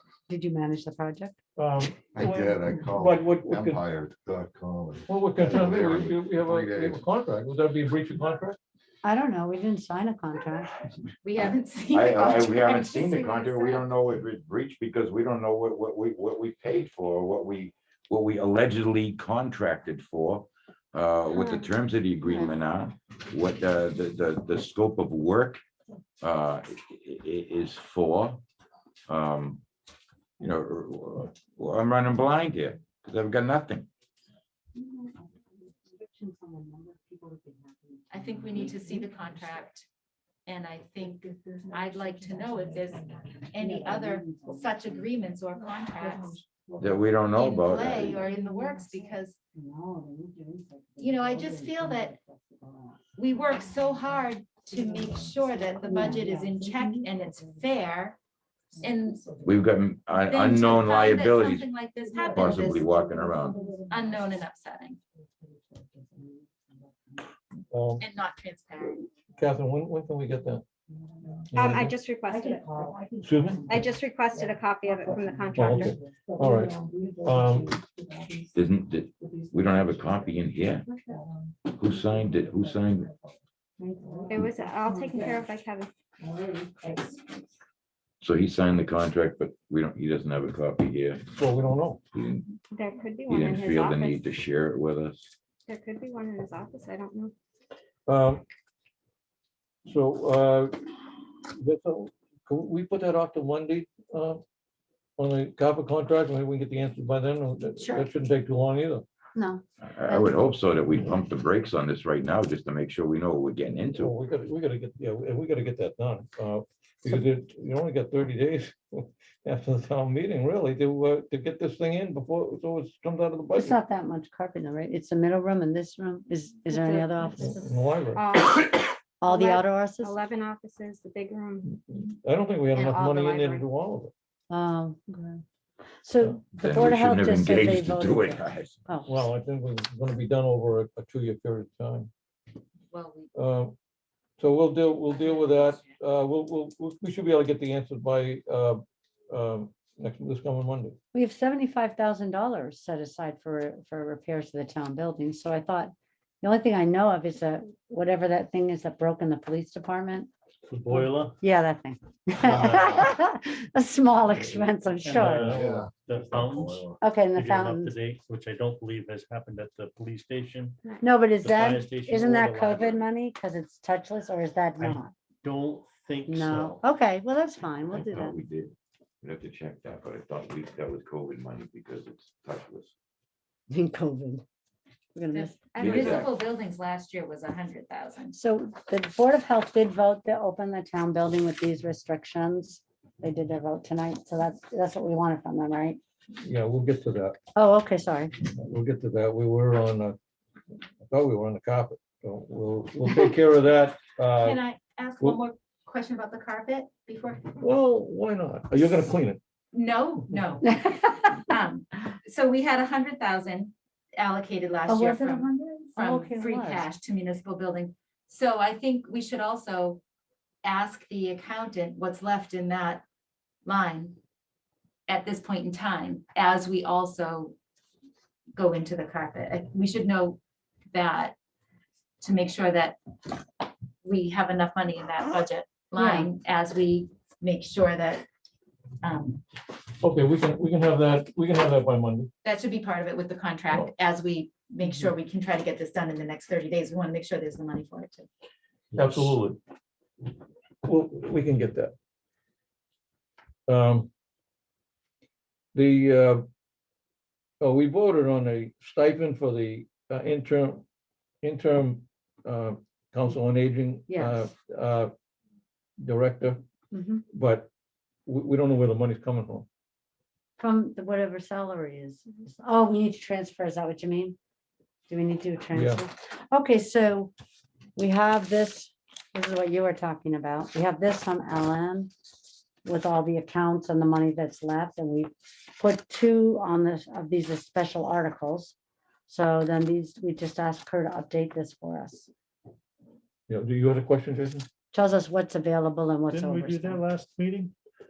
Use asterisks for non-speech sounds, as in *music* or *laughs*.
Did you manage the project? Um, I Well, did, I called But what, what could- empire.com. and- what we're concerned, There. we we have a, Three we have a days. contract, would that be a breach of contract? I don't know. We didn't sign a contract. We haven't seen. I, the I, we contract haven't to seen *laughs* the see what it contract. We says. don't know what was breached because we don't know what, what we, what we paid for, what we, what we allegedly contracted for. Uh, what the Huh. terms of the agreement are, what the, the, the, the scope of work, uh, i- i- is for. Um, you know, uh, I'm running blind here because I've got nothing. I think we need to see the contract. And I think I'd like to know if there's any other such agreements or contracts That we don't know in about. play or in the works because You know, I just feel that we work so hard to make sure that the budget is in check and it's fair. And We've got uh, then to unknown find that liabilities Something like this happens possibly is walking around. unknown and upsetting Um, and not transparent. Catherine, when, when can we get that? Um, I just requested it. Excuse me? I just requested a copy of it from the Oh, contractor. okay. All Um, right. Um, Isn't, did- we don't have a copy in here. Who signed it? Who signed? it? It was all taken care of by Kevin. So he signed the contract, but we don't, he doesn't have a copy here. Well, we don't know. He didn't- There could be he one in didn't his feel the need to office. share it with us. There could be one in his office. I don't know. *coughs* Um, So, uh, that's all. can we put that off to Monday? uh, On the copper contract, maybe we can get the answer by then, or that Sure. that shouldn't take too long either. No, I I would hope so that we pump the brakes on this right now, just to make sure we know what we're getting So into. we gotta, we gotta get, yeah, we we gotta get that done. uh, Because it- you only got thirty days *laughs* after the town meeting, really, to, uh, to get this thing in before, so it comes out of the it's budget. not that much carpenter, right? It's the middle room and this room. Is, is there any It's a- other it's a- offices? In the library. All All the Eleven- outer offices? Uh, Eleven offices, the big room. I don't think we have And enough all the money in there to library. do all of it. Oh, okay. So the Then Board we of Health shouldn't have just said they engaged to voted. do it, for it. guys. Oh. Well, I think we're gonna be done over a a two-year period of time. Well, we Uh, So we'll deal, we'll deal with that. Uh, We'll, we'll, we'll- we should be able to get the answers by uh, um, next, this coming Monday. We have seventy-five thousand dollars set aside for, for repairs to the town building, so I thought, the only thing I know of is that, whatever that thing is that broke in the police department. Boiler. Yeah, that *laughs* thing. *laughs* A small expense, I'm sure. uh, The fountains. Okay, and if the you're up to fountains. date, Which I don't believe has happened at the police station. No, but is the fire that, station, isn't or that the COVID library. money? Because it's touchless, or is that I- not? Don't think No, Oh, so. okay, well, that's fine, I we'll do thought that. we did. We'd have to check that, but I thought we, that was COVID money because it's touchless. In COVID. We're gonna The miss. and Leave it there. municipal buildings last year was a hundred thousand. So the Board of Health did vote to open the town building with these restrictions. They did their vote tonight, so that's, that's what we wanted from them, right? Yeah, we'll get to that. Oh, okay, sorry. We'll get to that. We were on, uh, I thought we were on the carpet. So we'll, we'll take care of that. Uh, Can I ask well- one more question about the carpet before? Well, why not? Uh, You're gonna clean it. No, no. *laughs* Um, so we had a hundred thousand allocated Oh, last year was it a from, hundred? Oh, from okay, it free was. cash to municipal building. So I think we should also ask the accountant what's left in that line at this point in time, as we also go into the carpet. I- We should know that to make sure that we have enough money in that *gasps* budget line as we make sure that um, Okay, we can, we can have that, we can have that by Monday. that should be part of it with the contract as we make sure we can try to get this done in the next thirty days. We want to make sure there's the money for it too. Absolutely. Well, we can get that. Um. The, uh, oh, we voted on a stipend for the uh, interim, interim, uh, council on aging. uh, Yes. uh, Director, Mhm. but we, we don't know where the money's coming from. From the whatever salary is. Oh, we need to transfer, is that what you mean? Do we need to transfer? Okay, so we have this, this is what you were talking about. We have this from LM with all the accounts and the money that's left, and we put two on this, of these as special articles. So then these, we just asked her to update this for us. You know, do you have a question, Jason? Tells us what's available and what's Didn't we do that overspent. last meeting?